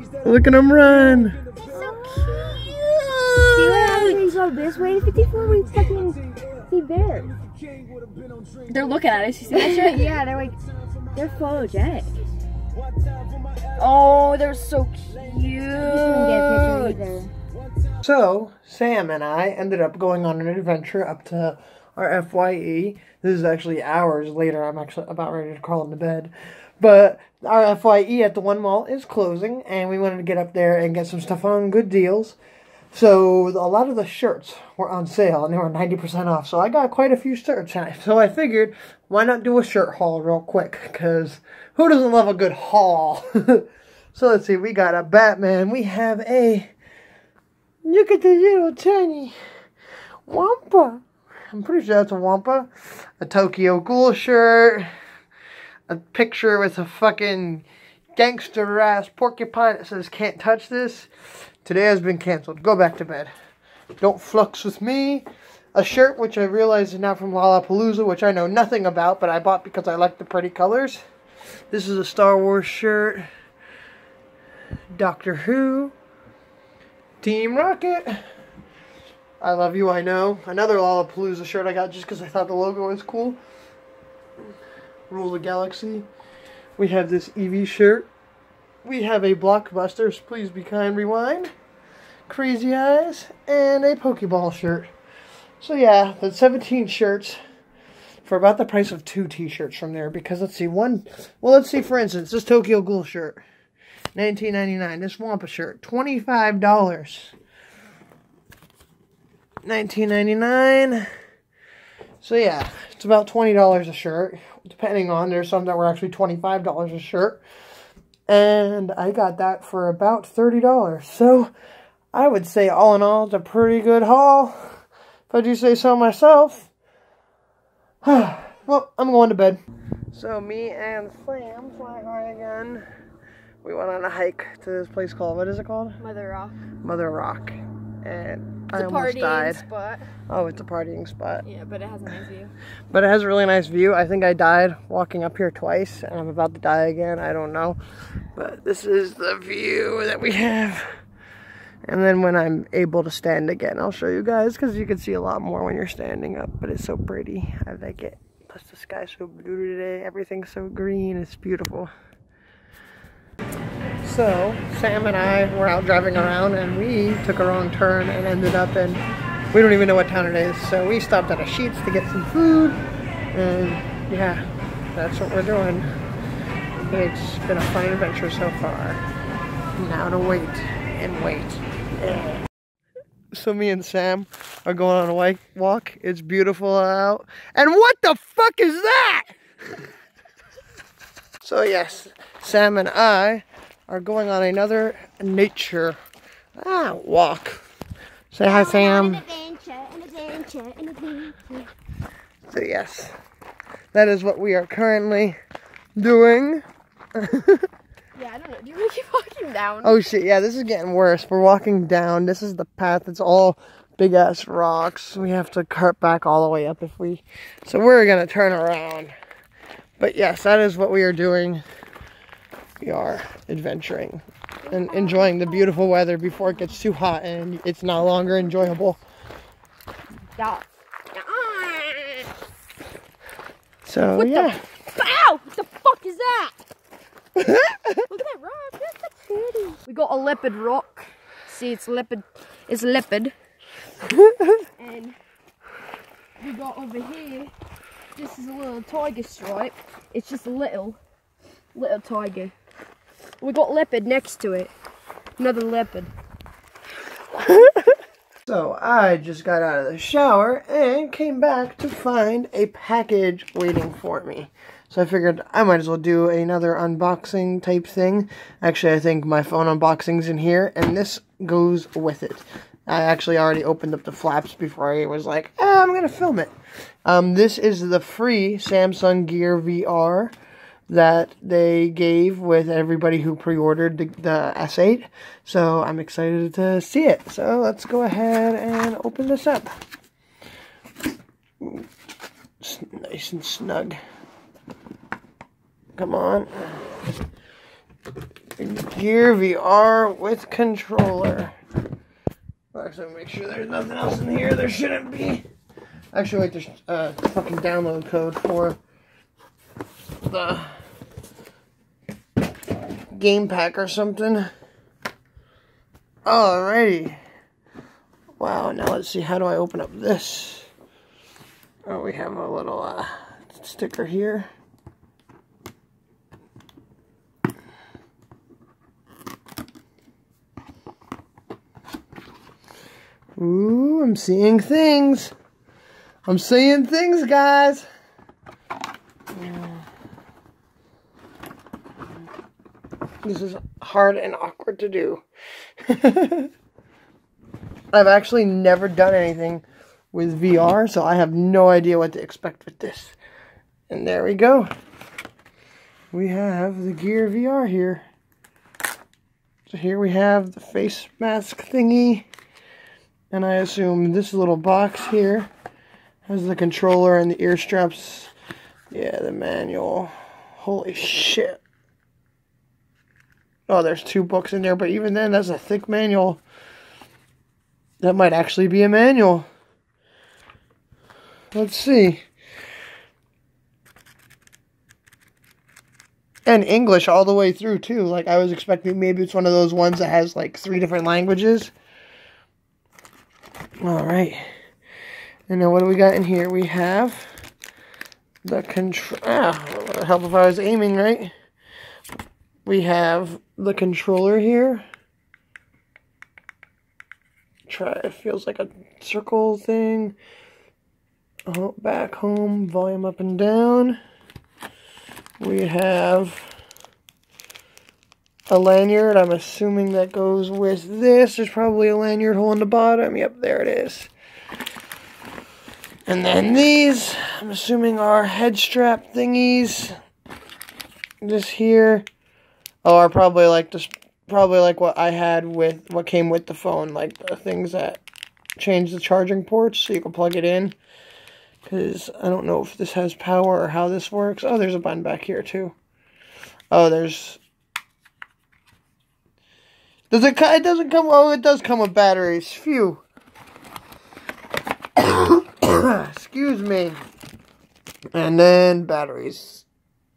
Look at them run. They're So cute. See what happens when you go this way? 54 we fucking see bears. They're looking at us. You see that shit? yeah, they're like, they're photogenic. Oh, they're so You didn't get a cute. So, Sam and I ended up going on an adventure up to our FYE. This is actually hours later. I'm actually about ready to crawl into bed. But our FYE at the one mall is closing, and we wanted to get up there and get some stuff on good deals. So, a lot of the shirts were on sale, and they were 90% off. So, I got quite a few shirts. and So, I figured, why not do a shirt haul real quick? Because who doesn't love a good haul? so, let's see. We got a Batman. We have a Look at the little tiny Wampa. I'm pretty sure that's a Wampa. A Tokyo Ghoul shirt. A picture with a fucking gangster ass porcupine that says can't touch this. Today has been canceled. Go back to bed. Don't flux with me. A shirt which I realize is now from Lollapalooza, which I know nothing about, but I bought because I like the pretty colors. This is a Star Wars shirt. Doctor Who. Team Rocket. I love you, I know. Another Lollapalooza shirt I got just because I thought the logo was cool. Rule the Galaxy. We have this Eevee shirt. We have a Blockbusters, Please Be Kind Rewind. Crazy Eyes. And a Pokeball shirt. So yeah, that's 17 shirts for about the price of two t-shirts from there. Because let's see, one, well let's see for instance, this Tokyo Ghoul shirt. 19.99. This Wampa shirt, $25. 19.99. So yeah, it's about $20 a shirt, depending on there's some that were actually $25 a shirt. And I got that for about $30. So I would say all in all, it's a pretty good haul. If I do say so myself. well, I'm going to bed. So me and Sam, fly guy again. We went on a hike to this place called, what is it called? Mother Rock. Mother Rock. And It's I a almost partying died. spot. Oh, it's a partying spot. Yeah, but it has a nice view. But it has a really nice view. I think I died walking up here twice, and I'm about to die again. I don't know. But this is the view that we have. And then when I'm able to stand again, I'll show you guys, because you can see a lot more when you're standing up. But it's so pretty. I like it. Plus the sky's so blue today. Everything's so green. It's beautiful. So, Sam and I were out driving around and we took a wrong turn and ended up in, we don't even know what town it is. So we stopped at a Sheetz to get some food And yeah, that's what we're doing. It's been a fun adventure so far. Now to wait and wait. So me and Sam are going on a walk. It's beautiful out. And what the fuck is that? so yes, Sam and I are going on another nature ah, walk. Say hi, Sam. An adventure, an adventure, an adventure. So yes, that is what we are currently doing. Yeah, I don't know. Do you want to keep walking down? Oh shit, yeah, this is getting worse. We're walking down. This is the path. It's all big ass rocks. We have to cart back all the way up if we. So we're gonna turn around. But yes, that is what we are doing. We are adventuring and enjoying the beautiful weather before it gets too hot and it's no longer enjoyable. Yeah. So What the- yeah. Ow! What the fuck is that? Look at that rock. That's pretty. We got a leopard rock. See, it's leopard. It's leopard. and we got over here. This is a little tiger stripe. It's just a little, little tiger. We got leopard next to it. Another leopard. So I just got out of the shower and came back to find a package waiting for me. So I figured I might as well do another unboxing type thing. Actually, I think my phone unboxing's in here, and this goes with it. I actually already opened up the flaps before I was like, ah, I'm gonna film it. Um, this is the free Samsung Gear VR that they gave with everybody who pre-ordered the, the S8. So I'm excited to see it. So let's go ahead and open this up. It's nice and snug. Come on. Gear VR with controller. Actually, make sure there's nothing else in here. There shouldn't be. Actually, wait, there's a fucking download code for the game pack or something. Alrighty. Wow, now let's see, how do I open up this? Oh, we have a little uh, sticker here. Ooh, I'm seeing things. I'm seeing things, guys. This is hard and awkward to do. I've actually never done anything with VR, so I have no idea what to expect with this. And there we go. We have the Gear VR here. So here we have the face mask thingy. And I assume this little box here has the controller and the ear straps. Yeah, the manual. Holy shit. Oh, there's two books in there, but even then, that's a thick manual. That might actually be a manual. Let's see. And English all the way through, too. Like, I was expecting maybe it's one of those ones that has, like, three different languages. Alright. And now what do we got in here? We have the control. Ah, help if I was aiming right. We have the controller here. Try it feels like a circle thing. Oh, back home, volume up and down. We have a lanyard. I'm assuming that goes with this. There's probably a lanyard hole in the bottom. Yep, there it is. And then these, I'm assuming are head strap thingies. This here. Oh, are probably like this, probably like what I had with what came with the phone, like the things that change the charging ports so you can plug it in. Because I don't know if this has power or how this works. Oh, there's a button back here too. Oh, there's. Does it? It doesn't come. Oh, it does come with batteries. Phew. Excuse me. And then batteries.